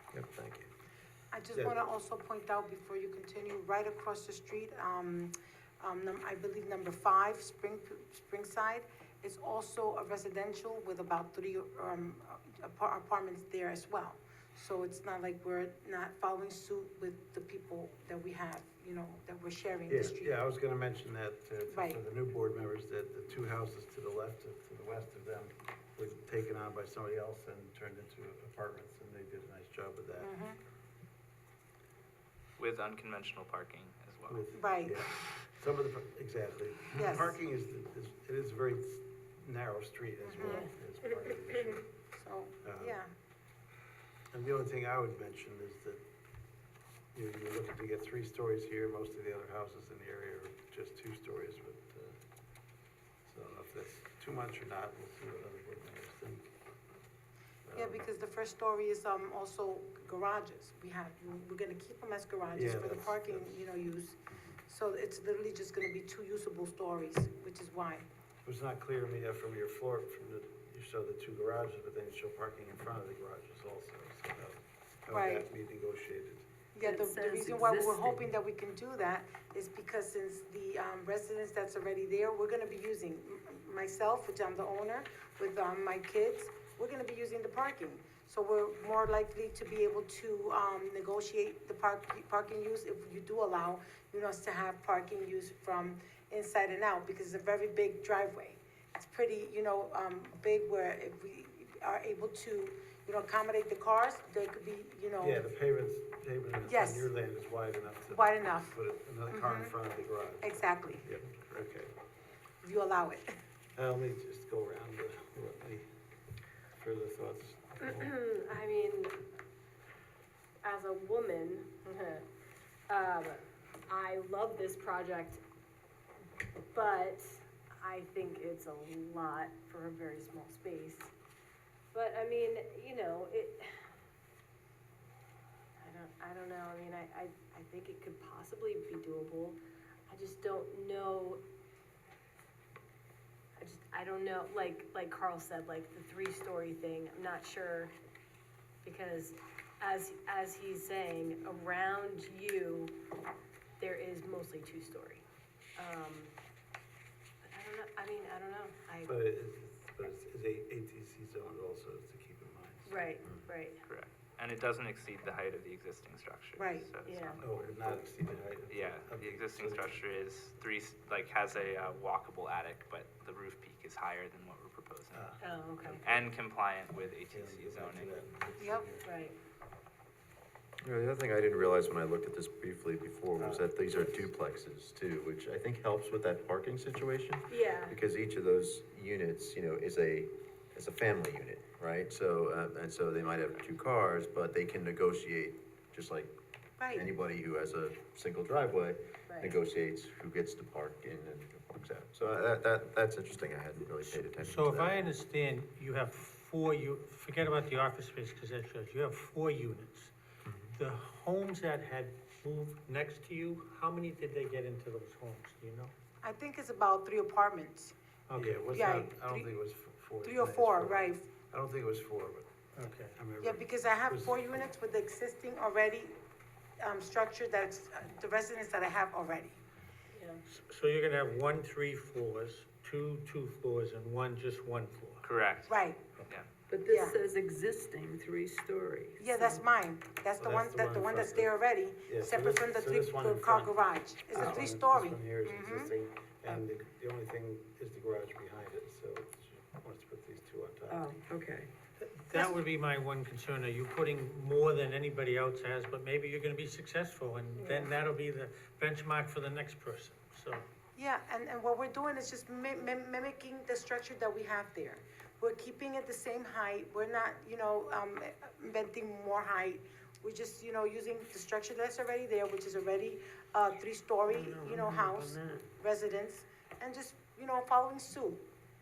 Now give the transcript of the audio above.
yep, thank you. I just want to also point out before you continue, right across the street, um, um, num- I believe number five, Spring, Springside, is also a residential with about three, um, apar- apartments there as well. So it's not like we're not following suit with the people that we have, you know, that we're sharing Yeah, the street. yeah, I was gonna mention that uh, for- for Right. the new board members, that the two houses to the left, of- to the west of them, were taken on by somebody else and turned into apartments, and they did a nice job of that. Mm-hmm. With unconventional parking as well. With- Mm. Right. yeah. Some of the, par- exactly. Yes. Parking is, the- is- it is a very narrow street as Mm-hmm. well, as part of the issue. So, Uh, yeah, And the only thing I would mention is that you're, you're looking to get three stories here, most of the other houses in the area are just two stories, but, uh, so I don't know if that's too much or not, we'll see what other board members think. yeah, Um, because the first story is, um, also garages. We have, we're gonna keep them as Yeah, garages for the that's- parking, that's- you know, use. So it's literally just gonna be two usable stories, which is why. It was not clear to me that from your floor, from the, you show the two garages, but then you show parking in front of the garages also, so that, how would that Right. be negotiated? Yeah, It the, the says reason why we we're existing. hoping that we can do that is because since the, um, residence that's already there, we're gonna be using, m- myself, which I'm the owner, with, um, my kids, we're gonna be using the parking. So we're more likely to be able to, um, negotiate the park, parking use if you do allow, you know, us to have parking use from inside and out, because it's a very big driveway. It's pretty, you know, um, big where if we are able to, you know, accommodate the cars, there could be, you know, Yeah, the pavement's, pavement on Yes. your land is wide enough to. Wide Mm-hmm. enough. Put another car in front of the garage. exactly. Yep, okay. if you allow it. Uh, Let me just go around the, any further thoughts? I mean, as a woman, um, I love this project, but I think it's a lot for a very small space. But I mean, you know, it, I don't, I don't know, I mean, I, I, I think it could possibly be doable. I just don't know I just, I don't know, like, like Carl said, like the three-story thing, I'm not sure, because as, as he's saying, around you, there is mostly two-story. Um, but I don't know, I mean, I don't know, But it is, but it's, it's a ATC zone also to keep in mind. I, right, right, Correct. And it doesn't exceed the height of the existing structure. Right, so it's yeah. not- Oh, it not exceed the height of. Yeah, of the existing so the- structure is three, s- like, has a uh, walkable attic, but the roof peak is higher than what we're proposing. Ah, oh, okay, And compliant with yeah, let me go ATC back to zoning. that. Yep. right, You know, the other thing I didn't realize when I looked at this briefly before was Uh. that these are duplexes too, which I think helps with that parking situation. yeah, Because each of those units, you know, is a, is a family unit, right? So, uh, and so they might have two cars, but they can negotiate, just like Right, anybody who has a single driveway Right. negotiates who gets to park in and who parks out. So uh, that, that, that's interesting, I hadn't really paid attention So to if I that. understand, you have four, you, forget about the office space, because that's yours, you have four units. The homes that had moved next to you, how many did they get into those homes, do you know? I think it's about three apartments, Yeah, it was Yeah, not, I don't three- think it was f- four. three or it's four, right? I don't think it was four, but Okay. I remember. Yeah, because I have Was- four units with the existing already, um, structure that's, uh, the residence that I have already. yeah. S- So you're gonna have one, three floors, two, two floors, and one, just one floor? Correct. Right, Yeah. But Yeah. this says existing three-story. yeah, that's mine, that's the Well, one, that's the that, the one one in that's front. there already, Yeah, so separate this- from the so three, this one in car front. garage, it's This a one- three-story. This one here is Mhm. existing, and the, the only thing is the garage behind it, so she wants to put these two on Oh, top. okay. That would be my one concern, are you putting more than anybody else has, but maybe you're gonna be successful, and then that'll be the benchmark for the next person, so. Yeah, and, and what we're doing is just mi- mim- mimicking the structure that we have there. We're keeping it the same height, we're not, you know, um, inventing more height. We're just, you know, using the structure that's already there, which is already a three-story, you know, house, residence, and just, you know, following suit.